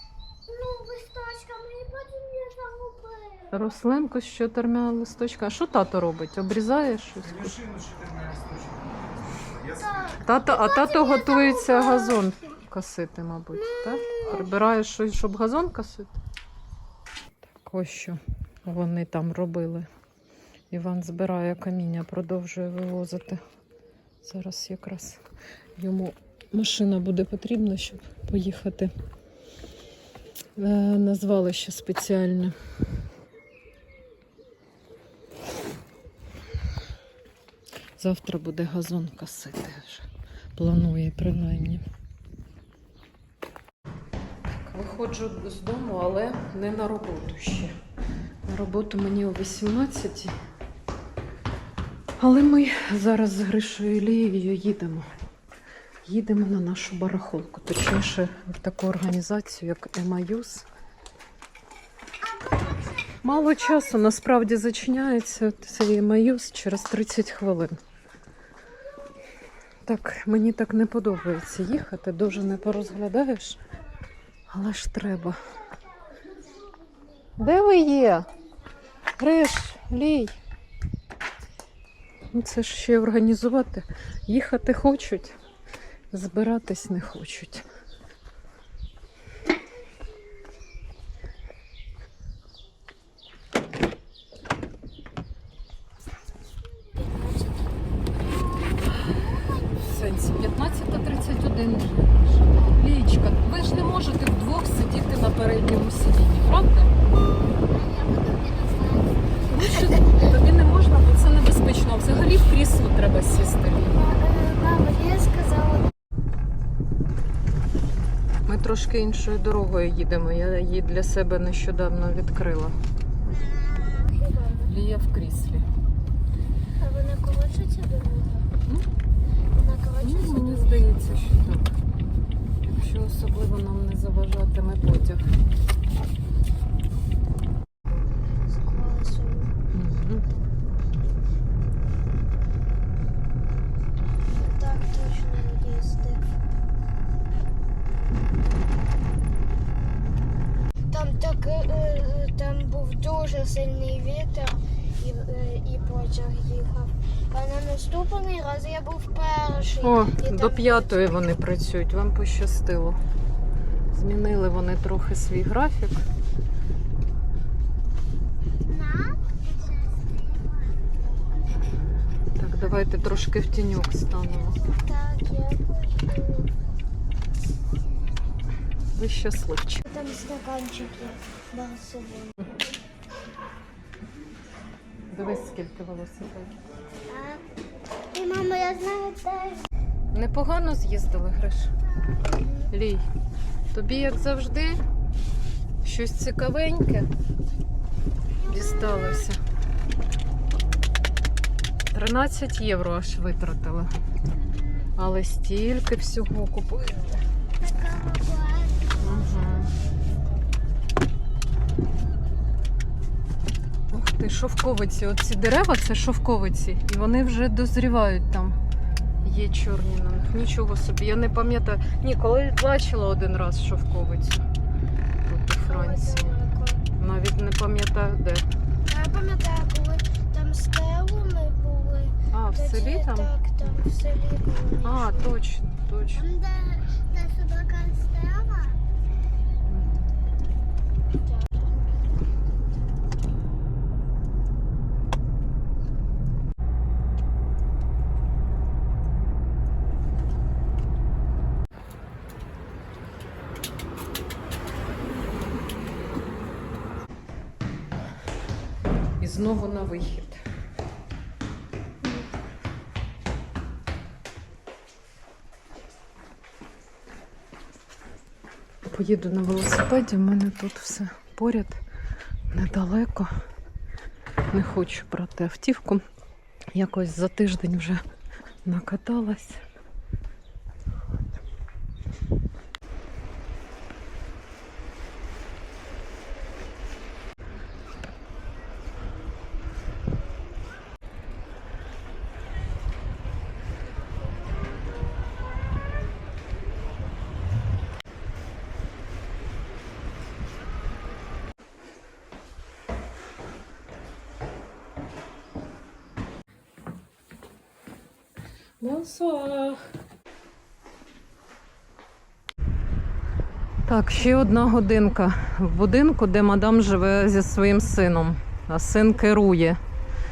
Ну, листочками, і потім я загубила. Рослинку з чотирма листочками. А що тато робить? Обрізає щось? Машину з чотирма листочками. Тато, а тато готується газон косити, мабуть, так? Прибирає щось, щоб газон косити. Так, ось що вони там робили. Іван збирає каміння, продовжує вивозити. Зараз якраз йому машина буде потрібна, щоб поїхати е, на звалище спеціальне. Завтра буде газон косити. Планує принаймні. Виходжу з дому, але не на роботу ще. На роботу мені о 18. Але ми зараз з Гришою Ілією їдемо. Їдемо на нашу барахолку, точніше в таку організацію, як Емаюз. Мало часу насправді зачиняється цей Емаюз через 30 хвилин. Так, мені так не подобається їхати, дуже не порозглядаєш, але ж треба. Де ви є? Гриш, лій. Ну це ж ще організувати. Їхати хочуть, збиратись не хочуть. В сенсі 15.31. Лічка, ви ж не можете. передньому сидінні, правда? Я буду підозрювати. Тому що тобі не можна, бо це небезпечно. А Взагалі в крісло треба сісти. Мама, я сказала, Ми трошки іншою дорогою їдемо. Я її для себе нещодавно відкрила. Лія в кріслі. а вона колочиться до дорога? Ну, Вона коротше Ну, мені здається, що так. Якщо особливо нам не заважатиме потяг. З класу. Мгм. Так точно їздив. Там так е, е, там був дуже сильний вітер і, е, і потяг їхав. А на наступний я був перший. О, і до там- п'ятої вони працюють, вам пощастило. Змінили вони трохи свій графік. Так, давайте трошки в тіньок станемо. Так, я хочу. Ви щасливчик. Там стаканчики Барселони. Дивись, скільки велосипедів. Мама, я знаю теж. Непогано з'їздили, Гриш. Лій, тобі, як завжди, щось цікавеньке дісталося. 13 євро аж витратили. Але стільки всього купили. Така була. Ага. Ух ти, шовковиці. Оці дерева це шовковиці. І вони вже дозрівають там. Є чорні на них. Нічого собі. Я не пам'ятаю. Ні, коли бачила один раз шовковицю. Тут у Франції. Навіть не пам'ятаю де. Я пам'ятаю, коли там стелу ми були. А, в селі там? Так, там в селі були. А, точно, точно. Там, де, де собака стела. І знову на вихід. Поїду на велосипеді, в мене тут все поряд, недалеко. Не хочу брати автівку. Якось за тиждень вже накаталась. Bonsoir. Так, ще одна годинка в будинку, де мадам живе зі своїм сином. А син керує,